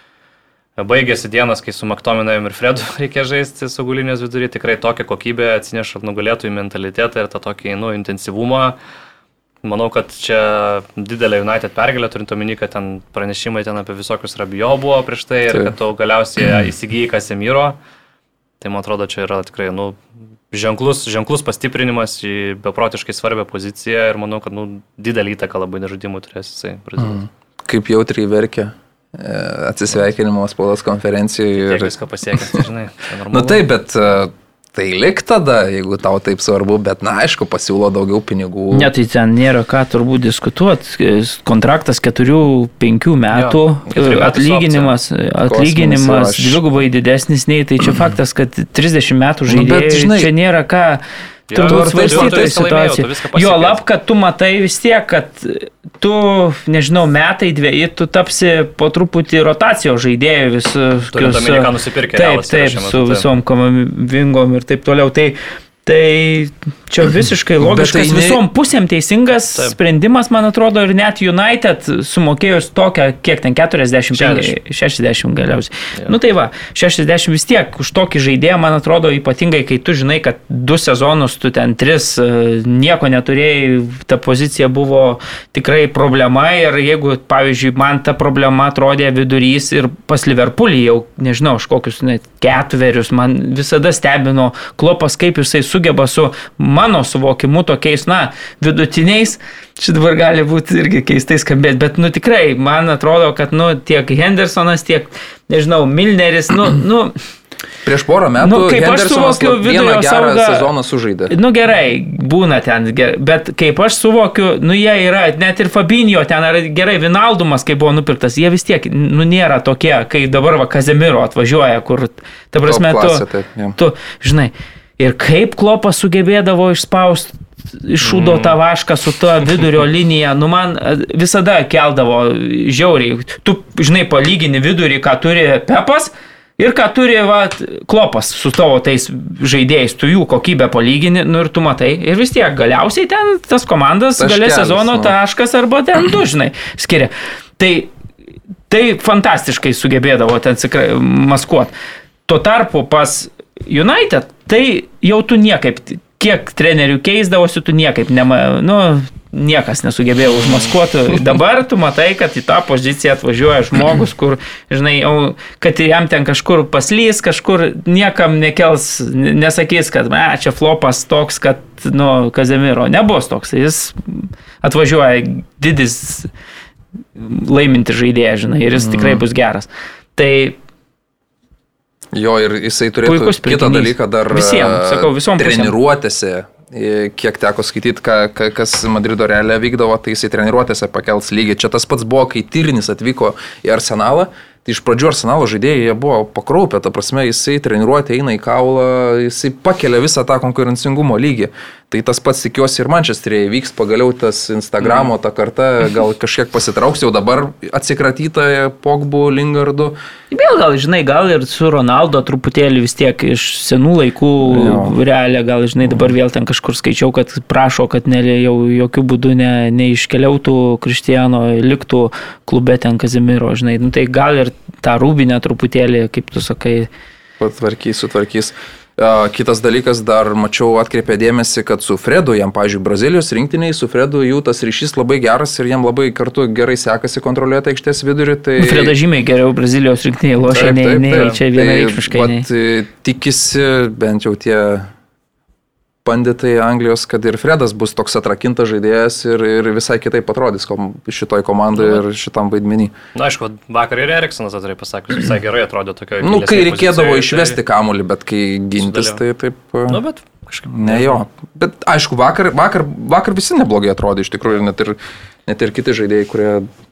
Baigėsi dienas, kai su Maktominavim ir Fredu reikia žaisti su gulinės vidury, tikrai tokią kokybę atsineša nugalėtojų mentalitetą ir tą tokį nu, intensyvumą. Manau, kad čia didelė United pergalė, turint omeny, kad ten pranešimai ten apie visokius Rabijo buvo prieš tai ir kad tu galiausiai įsigijai Kasemiro. Tai man atrodo, čia yra tikrai nu, ženklus, ženklus pastiprinimas į beprotiškai svarbią poziciją ir manau, kad nu, didelį įtaką labai nežaidimui turės jisai. Mm. Kaip jautriai verkia atsisveikinimo spaudos konferencijoje. Ir viską pasiekęs, tai žinai. Na nu, taip, bet e, tai lik tada, jeigu tau taip svarbu, bet na aišku, pasiūlo daugiau pinigų. Ne, tai ten nėra ką turbūt diskutuoti. Kontraktas 4-5 metų, jo, atlyginimas, atlyginimas dvigubai didesnis nei, tai čia faktas, kad 30 metų žaidėjai, nu, bet, žinai, čia nėra ką turbūt svarstyti situaciją. Jo, lab, kad tu matai vis tiek, kad tu, nežinau, metai dviejai, tu tapsi po truputį rotacijos žaidėjų vis. Turint omeny, ką nusipirkė. Taip, taip, su visom komavingom ir taip toliau. Tai Tai čia visiškai logiškas, tai ne- visom pusėm teisingas Taip. sprendimas, man atrodo, ir net United sumokėjus tokią, kiek ten 45, 60. 60 galiausiai. Nu tai va, 60 vis tiek už tokį žaidėją, man atrodo, ypatingai, kai tu žinai, kad du sezonus, tu ten tris, e, nieko neturėjai, ta pozicija buvo tikrai problema ir jeigu, pavyzdžiui, man ta problema atrodė vidurys ir pas Liverpoolį jau, nežinau, aš kokius net ketverius, man visada stebino klopas, kaip jisai sugeba su mano suvokimu tokiais, na, vidutiniais, šit dabar gali būti irgi keistai skambėti, bet, nu, tikrai, man atrodo, kad, nu, tiek Hendersonas, tiek, nežinau, Milneris, nu, nu, Prieš porą metų Nu, kaip aš Hendersonas suvokiu lab- vieną vidurio saugą- sezoną sužaidė. Nu gerai, būna ten, ger- bet kaip aš suvokiu, nu jie yra, net ir Fabinio ten yra gerai, Vinaldumas, kai buvo nupirktas, jie vis tiek, nu nėra tokie, kai dabar va Kazemiro atvažiuoja, kur, ta prasme, Top klasė, tu, taip, jo. tu, žinai, ir kaip klopas sugebėdavo išspausti iššūdo Mm. tą vašką su ta vidurio linija, nu man visada keldavo žiauriai. Tu, žinai, palygini vidurį, ką turi Pepas ir ką turi va, Klopas su tavo tais žaidėjais, tu jų kokybę palygini, nu ir tu matai. Ir vis tiek galiausiai ten tas komandas galė Taškelis, sezono nu. taškas arba ten du, žinai, skiria. Tai, tai fantastiškai sugebėdavo ten maskuoti. Tuo tarpu pas United, tai jau tu niekaip, kiek trenerių keisdavosi, tu niekaip, nema, nu, niekas nesugebėjo užmaskuoti. Dabar tu matai, kad į tą poziciją atvažiuoja žmogus, kur, žinai, jau, kad jam ten kažkur paslys, kažkur niekam nekels, nesakys, kad, me, čia flopas toks, kad, nu, Kazemiro nebus toks. Jis atvažiuoja didis laiminti žaidėjas, žinai, ir jis tikrai bus geras. Tai Jo, ir jisai turėtų kitą dalyką dar Visiem, e, sakau, visom pusėm. treniruotėse. e, Kiek teko skaityti, ka, ka, kas Madrido realia vykdavo, tai jisai treniruotėse pakels lygį. Čia tas pats buvo, kai Tyrinis atvyko į Arsenalą. Tai iš pradžių Arsenalo žaidėjai jie buvo pakraupę, ta prasme, jisai treniruotė eina į kaulą, jisai pakelia visą tą konkurencingumo lygį. Tai tas pats tikiuosi ir Manchesterėje vyks pagaliau tas Instagramo ta karta, gal kažkiek pasitrauks, jau dabar atsikratyta Pogbų, Lingardu. vėl gal, žinai, gal ir su Ronaldo truputėlį vis tiek iš senų laikų realią, gal, žinai, dabar vėl ten kažkur skaičiau, kad prašo, kad ne, jau jokių būdų ne, neiškeliautų Kristiano, liktų klube ten Kazimiro, žinai. Nu, tai gal ir tą rūbinę truputėlį, kaip tu sakai, Patvarkys, sutvarkys. Kitas dalykas, dar mačiau, atkreipė dėmesį, kad su Fredu, jam, pažiūrėjau, Brazilijos rinktiniai, su Fredu jų tas ryšys labai geras ir jam labai kartu gerai sekasi kontroliuoti aikštės vidurį. Tai... Nu, Freda žymiai geriau Brazilijos rinktinėje lošia, nei, nei čia vienareikšmiškai. nei. Tai, tikisi bent jau tie banditai Anglijos, kad ir Fredas bus toks atrakintas žaidėjas ir, ir visai kitaip atrodys kom, šitoj komandai ir šitam vaidmenį. Na, aišku, vakar ir Eriksonas atvirai pasakė, visai gerai atrodė tokio. Nu, kai reikėdavo išvesti kamuolį, bet kai gintis, tai Sudalyvavo. taip... a, Nu, bet kažkaip. Ne jo. Bet aišku, vakar, vakar, vakar visi neblogai atrodė iš tikrųjų, net ir, net ir kiti žaidėjai, kurie